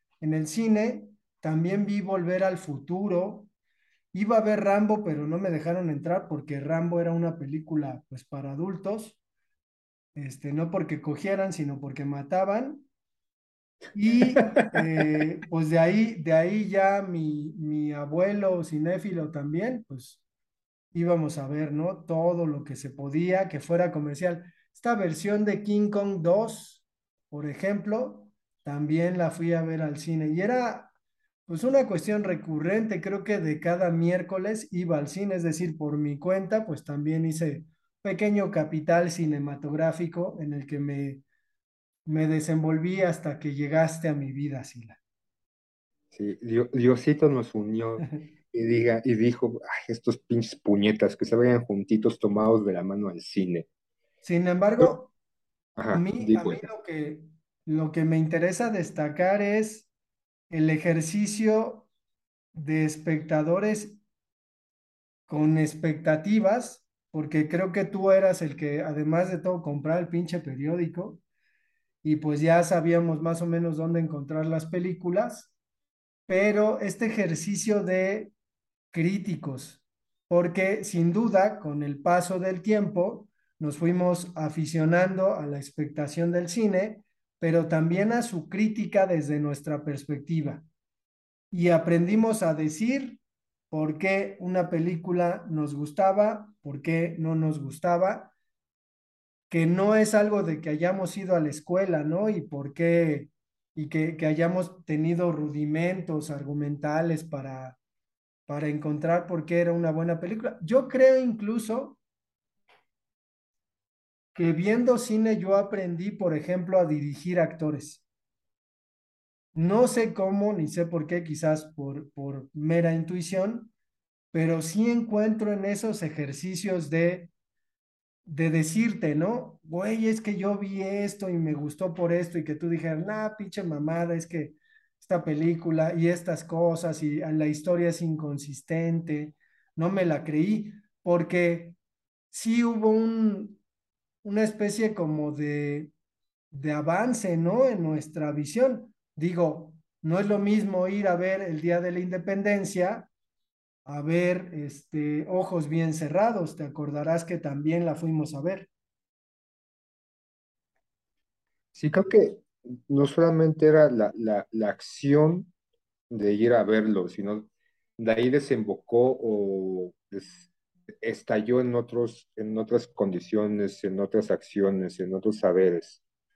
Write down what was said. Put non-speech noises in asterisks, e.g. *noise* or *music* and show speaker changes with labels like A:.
A: en el cine. También vi Volver al Futuro. Iba a ver Rambo, pero no me dejaron entrar porque Rambo era una película pues para adultos. Este, no porque cogieran, sino porque mataban. Y eh, *laughs* pues de ahí, de ahí ya mi, mi abuelo cinéfilo también, pues íbamos a ver, ¿no? Todo lo que se podía que fuera comercial. Esta versión de King Kong 2, por ejemplo, también la fui a ver al cine y era pues una cuestión recurrente, creo que de cada miércoles iba al cine, es decir, por mi cuenta, pues también hice pequeño capital cinematográfico en el que me me desenvolví hasta que llegaste a mi vida, Sila.
B: Sí, Diosito nos unió y, diga, y dijo, Ay, estos pinches puñetas que se vayan juntitos tomados de la mano al cine.
A: Sin embargo, Ajá, a mí, a mí lo, que, lo que me interesa destacar es el ejercicio de espectadores con expectativas, porque creo que tú eras el que, además de todo, comprar el pinche periódico y pues ya sabíamos más o menos dónde encontrar las películas, pero este ejercicio de críticos, porque sin duda con el paso del tiempo nos fuimos aficionando a la expectación del cine, pero también a su crítica desde nuestra perspectiva. Y aprendimos a decir por qué una película nos gustaba, por qué no nos gustaba, que no es algo de que hayamos ido a la escuela, ¿no? Y por qué, y que, hayamos tenido rudimentos argumentales para, para encontrar por qué era una buena película. Yo creo incluso que viendo cine yo aprendí, por ejemplo, a dirigir actores. No sé cómo, ni sé por qué, quizás por, por mera intuición, pero sí encuentro en esos ejercicios de de decirte, ¿no? Güey, es que yo vi esto y me gustó por esto y que tú dijeras, nah, pinche mamada, es que esta película y estas cosas y la historia es inconsistente, no me la creí, porque sí hubo un, una especie como de, de avance, ¿no? En nuestra visión. Digo, no es lo mismo ir a ver el Día de la Independencia a ver este, Ojos Bien Cerrados. Te acordarás que también la fuimos a ver.
B: Sí, creo que no solamente era la, la, la acción de ir a verlo, sino de ahí desembocó o estalló en otros, en otras condiciones, en otras acciones, en otros saberes.